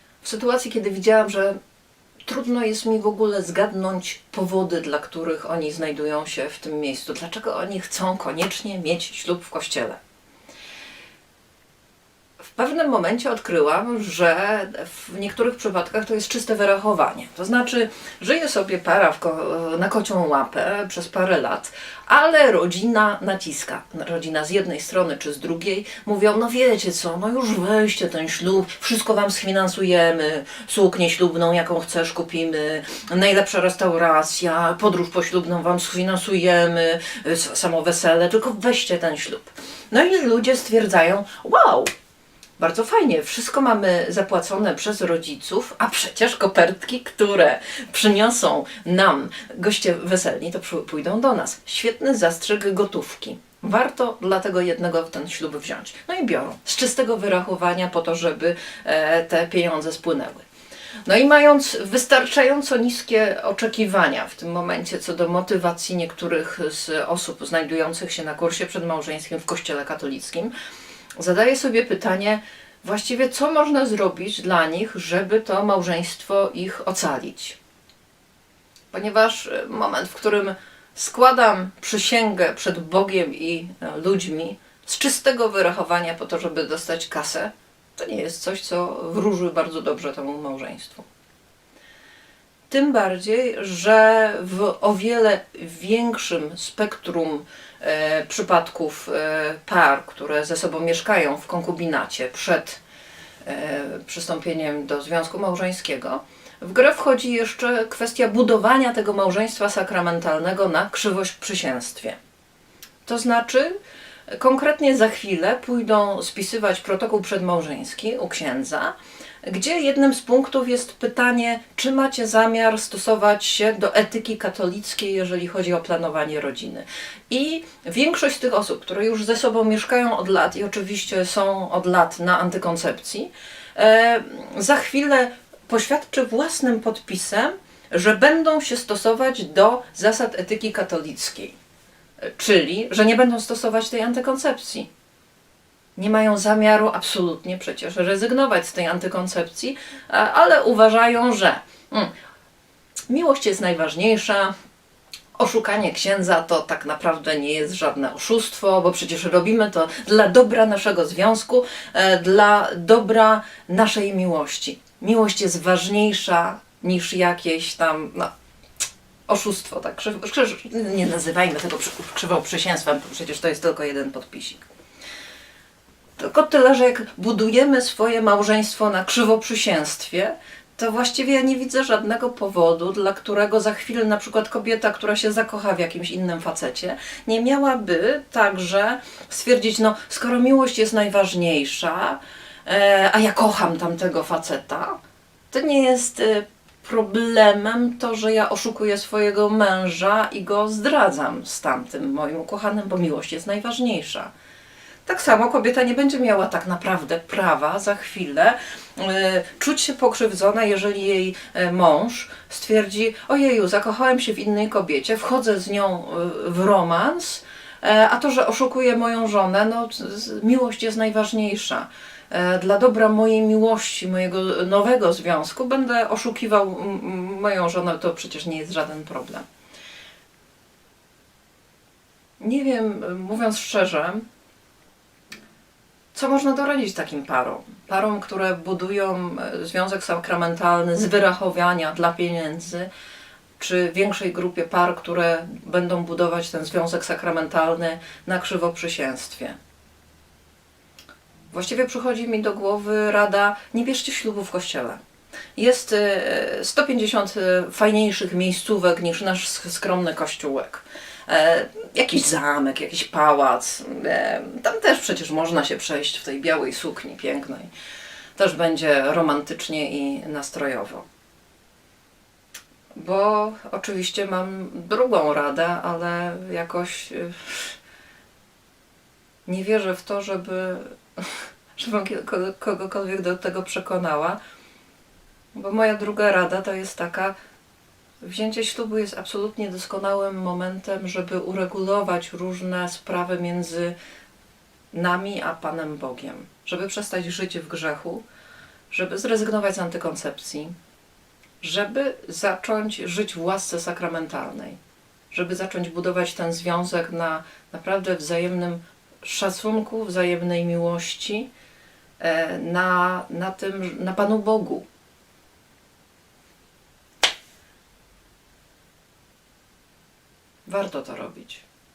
W sytuacji, kiedy widziałam, że trudno jest mi w ogóle zgadnąć powody, dla których oni znajdują się w tym miejscu. Dlaczego oni chcą koniecznie mieć ślub w kościele. W pewnym momencie odkryłam, że w niektórych przypadkach to jest czyste wyrachowanie. To znaczy, żyje sobie para ko- na kocią łapę przez parę lat, ale rodzina naciska. Rodzina z jednej strony czy z drugiej mówią, no wiecie co, no już weźcie ten ślub, wszystko wam sfinansujemy, suknię ślubną jaką chcesz kupimy, najlepsza restauracja, podróż poślubną wam sfinansujemy, samo wesele, tylko weźcie ten ślub. No i ludzie stwierdzają, wow, bardzo fajnie, wszystko mamy zapłacone przez rodziców, a przecież kopertki, które przyniosą nam goście weselni, to pójdą do nas. Świetny zastrzyk gotówki. Warto dla tego jednego ten ślub wziąć. No i biorą z czystego wyrachowania po to, żeby e, te pieniądze spłynęły. No i mając wystarczająco niskie oczekiwania w tym momencie co do motywacji niektórych z osób znajdujących się na kursie przedmałżeńskim w Kościele katolickim, zadaję sobie pytanie, właściwie co można zrobić dla nich, żeby to małżeństwo ich ocalić. Ponieważ e, moment, w którym składam przysięgę przed Bogiem i e, ludźmi z czystego wyrachowania po to, żeby dostać kasę, to nie jest coś, co wróży bardzo dobrze temu małżeństwu. Tym bardziej, że w o wiele większym spektrum e, przypadków e, par, które ze sobą mieszkają w konkubinacie przed e, przystąpieniem do związku małżeńskiego, w grę wchodzi jeszcze kwestia budowania tego małżeństwa sakramentalnego na krzywość przysięstwie. To znaczy, konkretnie za chwilę pójdą spisywać protokół przedmałżeński u księdza, gdzie jednym z punktów jest pytanie, czy macie zamiar stosować się do etyki katolickiej, jeżeli chodzi o planowanie rodziny. I większość tych osób, które już ze sobą mieszkają od lat i oczywiście są od lat na antykoncepcji, e, za chwilę poświadczy własnym podpisem, że będą się stosować do zasad etyki katolickiej. E, Czyli, że nie będą stosować tej antykoncepcji nie mają zamiaru absolutnie przecież rezygnować z tej antykoncepcji, a- ale uważają, że mm, miłość jest najważniejsza. Oszukanie księdza to tak naprawdę nie jest żadne oszustwo, bo przecież robimy to dla dobra naszego związku, e, dla dobra naszej miłości. Miłość jest ważniejsza niż jakieś tam no, oszustwo. Tak? Nie nazywajmy tego przy- krzywą przysięstwem, bo przecież to jest tylko jeden podpisik. Tylko tyle, że jak budujemy swoje małżeństwo na krzywoprzysięstwie, to właściwie ja nie widzę żadnego powodu, dla którego za chwilę na przykład kobieta, która się zakocha w jakimś innym facecie, nie miałaby także stwierdzić, no skoro miłość jest najważniejsza, e, a ja kocham tamtego faceta, to nie jest e, problemem to, że ja oszukuję swojego męża i go zdradzam z tamtym moim ukochanym, bo miłość jest najważniejsza. Tak samo kobieta nie będzie miała tak naprawdę prawa za chwilę e, czuć się pokrzywdzona, jeżeli jej e, mąż stwierdzi: Ojeju, zakochałem się w innej kobiecie, wchodzę z nią e, w romans, e, a to, że oszukuję moją żonę, no miłość jest najważniejsza. E, Dla dobra mojej miłości, mojego nowego związku, będę oszukiwał moją żonę, to przecież nie jest żaden problem. Nie wiem, mówiąc szczerze, co można doradzić takim parom? Parom, które budują e, związek sakramentalny z wyrachowania dla pieniędzy, czy większej grupie par, które będą budować ten związek sakramentalny na krzywoprzysięstwie? Właściwie przychodzi mi do głowy rada: nie bierzcie ślubu w kościele. Jest e, 150 fajniejszych miejscówek niż nasz sk- skromny kościółek. E, jakiś zamek, jakiś pałac. E, tam też przecież można się przejść w tej białej sukni pięknej. Też będzie romantycznie i nastrojowo. Bo oczywiście mam drugą radę, ale jakoś e, nie wierzę w to, żeby, żebym kogokolwiek do tego przekonała. Bo moja druga rada to jest taka, Wzięcie ślubu jest absolutnie doskonałym momentem, żeby uregulować różne sprawy między nami a Panem Bogiem. Żeby przestać żyć w grzechu, żeby zrezygnować z antykoncepcji, żeby zacząć żyć w łasce sakramentalnej, żeby zacząć budować ten związek na naprawdę wzajemnym szacunku, wzajemnej miłości, e, na, na tym, na Panu Bogu. Warto to robić.